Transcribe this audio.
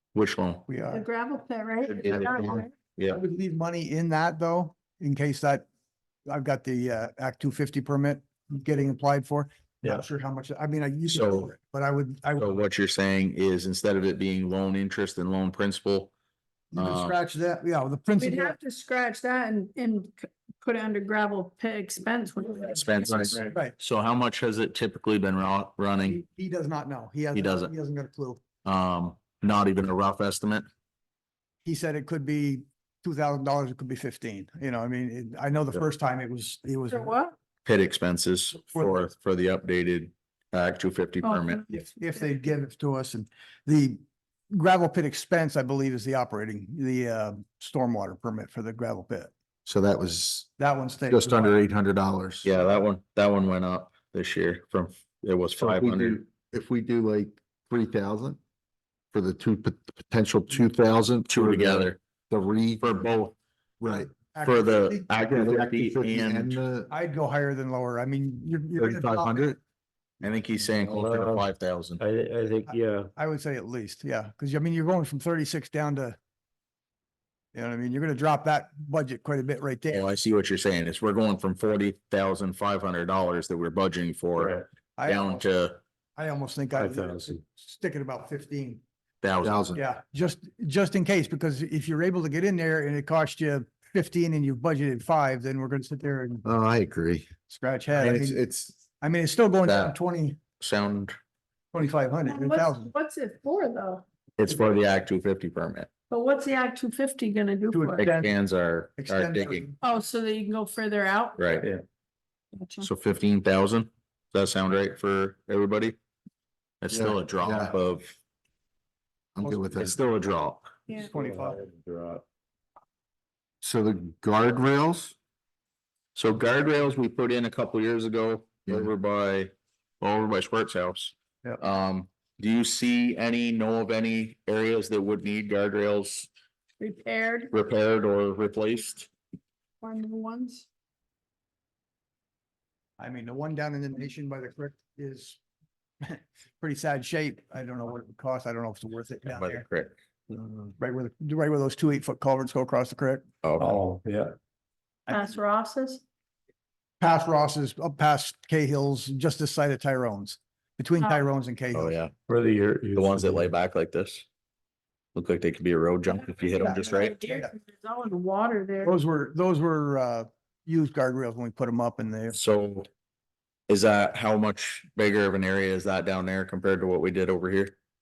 Which loan? We the are. gravel pit, right? Should be It's the not, loan. right? Yeah. I would leave money in that though, in case that, I've got the uh Act two fifty permit getting applied for. Mm-hmm. Yeah. Not sure how much, I mean, I used to, So- cover it, but I would, I So would what you're saying is instead of it being loan interest and loan principal, you can uh, scratch that, yeah, the We'd principal. have to scratch that and, and c- put it under gravel pit expense. wouldn't we? expenses. Right, So how much has it typically been ro- running? he, he does not know. He has. doesn't. He hasn't got a clue. Um, not even a rough estimate? He said it could be two thousand dollars, it could be fifteen, you know, I mean, it- I know the Yeah. first time it was, it was. For what? Pit expenses for, For- for the updated uh, Act two fifty Oh, permit. If, if they give it to us and the gravel pit expense, I believe, is the operating, the uh stormwater permit for the gravel pit. So that was That one stays. just under eight hundred dollars. Yeah, that one, that one went up this year from, it was So if five we hundred. do- If we do like three thousand for the two, pot- potential two thousand. Two together The re, for both, right. for the Actually, Act Yeah, the two Act fifty 250 and, the I'd go higher than lower. I mean, you're. you're in the top- Thirty-five hundred? I think he's saying closer to Uh, five thousand. I, I think, yeah, I would say at least, yeah, because I mean, you're going from thirty-six down to. You know what I mean? You're gonna drop that budget quite a bit right Oh, there. I see what you're saying. Is we're going from forty thousand five hundred dollars that we're budgeting for right, I down almost- to I almost think five I'd thousand. stick at about fifteen. thousand. Thousand. Yeah, just, just in case, because if you're able to get in there and it costs you fifteen and you've budgeted five, then we're gonna sit there and Oh, I agree. scratch head. I And it's, mean, it's, I mean, it's still going down That- twenty, Sound, twenty-five hundred, a What's, thousand. what's it for though? it's for the Act two fifty permit. But what's the Act two fifty gonna do for To it? affect- Extend- Expands our, our Extend digging, Oh, so that you can go further out? right? Yeah. Gotcha. So fifteen thousand, does that sound right for everybody? It's Yeah, still a yeah. drop of, I'm good with it's that. still a drop. Yeah. Twenty-five. So the guardrails, So guardrails we put in a couple years ago Yeah. over by, over by Squirt's house. Yep. Um, do you see any, know of any areas that would need guardrails Repaired repaired or replaced? or new ones? I mean, the one down in the Mm. nation by the creek is pretty sad shape. I don't know what it would cost. I don't know if it's worth it down By the there. creek. Right where, the right where those two eight foot culverts go across the creek. Oh, Oh, yeah, I- Past Ross's? Past Ross's, up past Cahill's, just this side of Tyrone's, between Oh. Tyrone's and oh, Cahill. yeah. where the year. The ones that lay back like this. Look like they could be a road jump if you hit them just right. Deer, There's always water there. Those were, those were, uh, used guardrails when we put them up in there. So is that, how much bigger of an area is that down there compared to what we did over here?